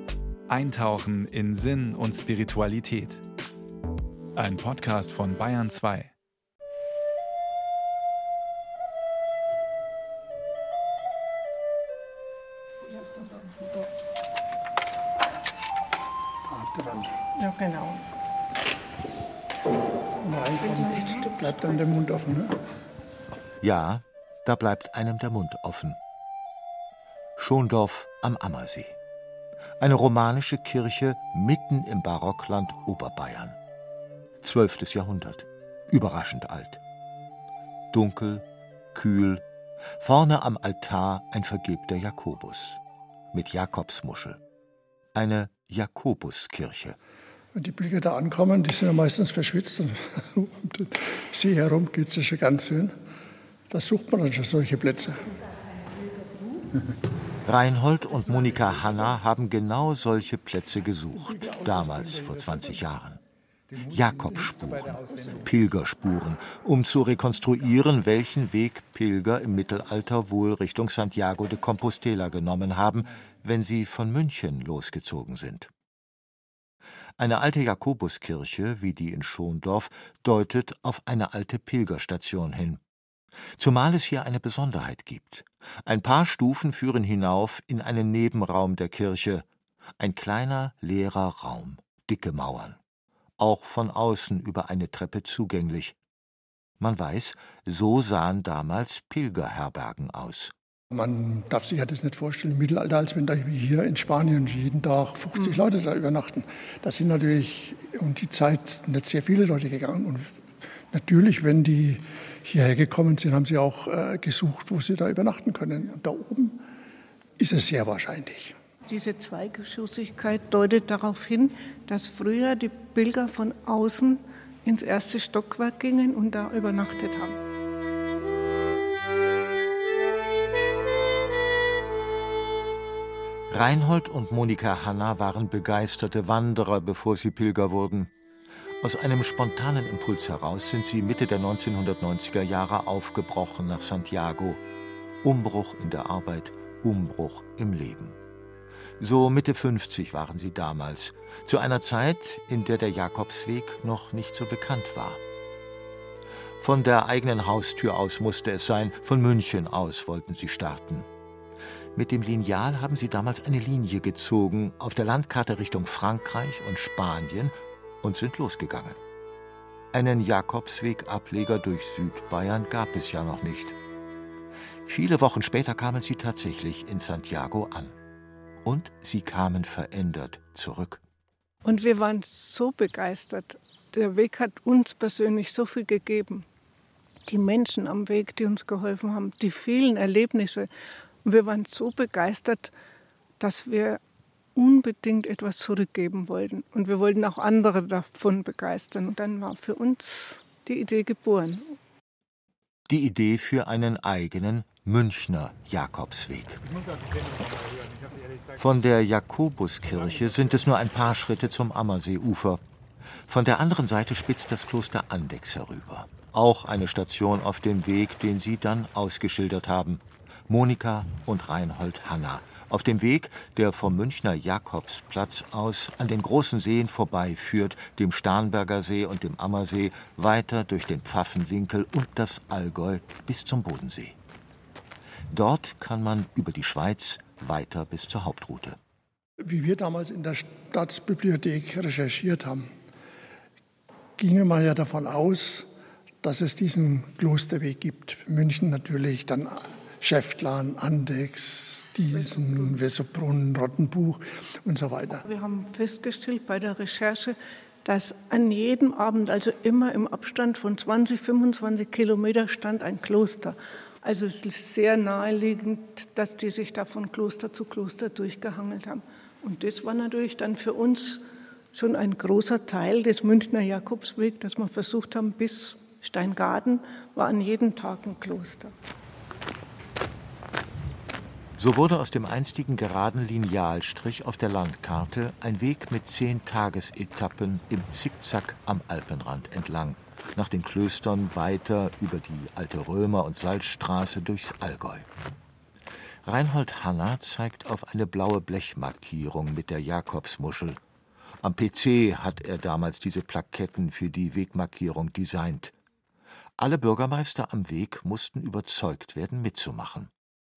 Eintauchen in Sinn und Spiritualität. Ein Podcast von Bayern 2. Ja, genau. Nein, kommt, bleibt dann der Mund offen. Ne? Ja, da bleibt einem der Mund offen. Schondorf am Ammersee. Eine romanische Kirche mitten im Barockland Oberbayern. Zwölftes Jahrhundert. Überraschend alt. Dunkel, kühl, vorne am Altar ein vergilbter Jakobus mit Jakobsmuschel. Eine Jakobuskirche. Wenn die Pilger da ankommen, die sind ja meistens verschwitzt und um den See herum geht es ja schon ganz schön. Da sucht man dann schon solche Plätze. Reinhold und Monika Hanna haben genau solche Plätze gesucht, damals vor 20 Jahren. Jakobspuren, Pilgerspuren, um zu rekonstruieren, welchen Weg Pilger im Mittelalter wohl Richtung Santiago de Compostela genommen haben, wenn sie von München losgezogen sind. Eine alte Jakobuskirche, wie die in Schondorf, deutet auf eine alte Pilgerstation hin. Zumal es hier eine Besonderheit gibt. Ein paar Stufen führen hinauf in einen Nebenraum der Kirche, ein kleiner leerer Raum, dicke Mauern, auch von außen über eine Treppe zugänglich. Man weiß, so sahen damals Pilgerherbergen aus. Man darf sich ja das nicht vorstellen im Mittelalter, als wenn da wie hier in Spanien jeden Tag 50 mhm. Leute da übernachten. Da sind natürlich um die Zeit nicht sehr viele Leute gegangen. Und natürlich, wenn die hierher gekommen sind, haben sie auch äh, gesucht, wo sie da übernachten können. Und da oben ist es sehr wahrscheinlich. Diese Zweigeschossigkeit deutet darauf hin, dass früher die Pilger von außen ins erste Stockwerk gingen und da übernachtet haben. Reinhold und Monika Hanna waren begeisterte Wanderer, bevor sie Pilger wurden. Aus einem spontanen Impuls heraus sind sie Mitte der 1990er Jahre aufgebrochen nach Santiago. Umbruch in der Arbeit, Umbruch im Leben. So Mitte 50 waren sie damals, zu einer Zeit, in der der Jakobsweg noch nicht so bekannt war. Von der eigenen Haustür aus musste es sein, von München aus wollten sie starten. Mit dem Lineal haben sie damals eine Linie gezogen auf der Landkarte Richtung Frankreich und Spanien und sind losgegangen. Einen Jakobsweg-Ableger durch Südbayern gab es ja noch nicht. Viele Wochen später kamen sie tatsächlich in Santiago an. Und sie kamen verändert zurück. Und wir waren so begeistert. Der Weg hat uns persönlich so viel gegeben. Die Menschen am Weg, die uns geholfen haben, die vielen Erlebnisse. Und wir waren so begeistert, dass wir unbedingt etwas zurückgeben wollten. Und wir wollten auch andere davon begeistern. Und dann war für uns die Idee geboren. Die Idee für einen eigenen Münchner Jakobsweg. Von der Jakobuskirche sind es nur ein paar Schritte zum Ammerseeufer. Von der anderen Seite spitzt das Kloster Andex herüber. Auch eine Station auf dem Weg, den Sie dann ausgeschildert haben. Monika und Reinhold Hanna auf dem Weg, der vom Münchner Jakobsplatz aus an den großen Seen vorbeiführt, dem Starnberger See und dem Ammersee, weiter durch den Pfaffenwinkel und das Allgäu bis zum Bodensee. Dort kann man über die Schweiz weiter bis zur Hauptroute. Wie wir damals in der Staatsbibliothek recherchiert haben, ginge man ja davon aus, dass es diesen Klosterweg gibt. München natürlich, dann Schäftlarn, Andex, Diesen, Wessobrunn, Rottenbuch und so weiter. Wir haben festgestellt bei der Recherche, dass an jedem Abend, also immer im Abstand von 20, 25 Kilometer, stand ein Kloster. Also es ist sehr naheliegend, dass die sich da von Kloster zu Kloster durchgehangelt haben. Und das war natürlich dann für uns schon ein großer Teil des Münchner Jakobswegs, dass wir versucht haben, bis Steingarten war an jedem Tag ein Kloster. So wurde aus dem einstigen geraden Linealstrich auf der Landkarte ein Weg mit zehn Tagesetappen im Zickzack am Alpenrand entlang, nach den Klöstern weiter über die alte Römer- und Salzstraße durchs Allgäu. Reinhold Hanna zeigt auf eine blaue Blechmarkierung mit der Jakobsmuschel. Am PC hat er damals diese Plaketten für die Wegmarkierung designt. Alle Bürgermeister am Weg mussten überzeugt werden, mitzumachen.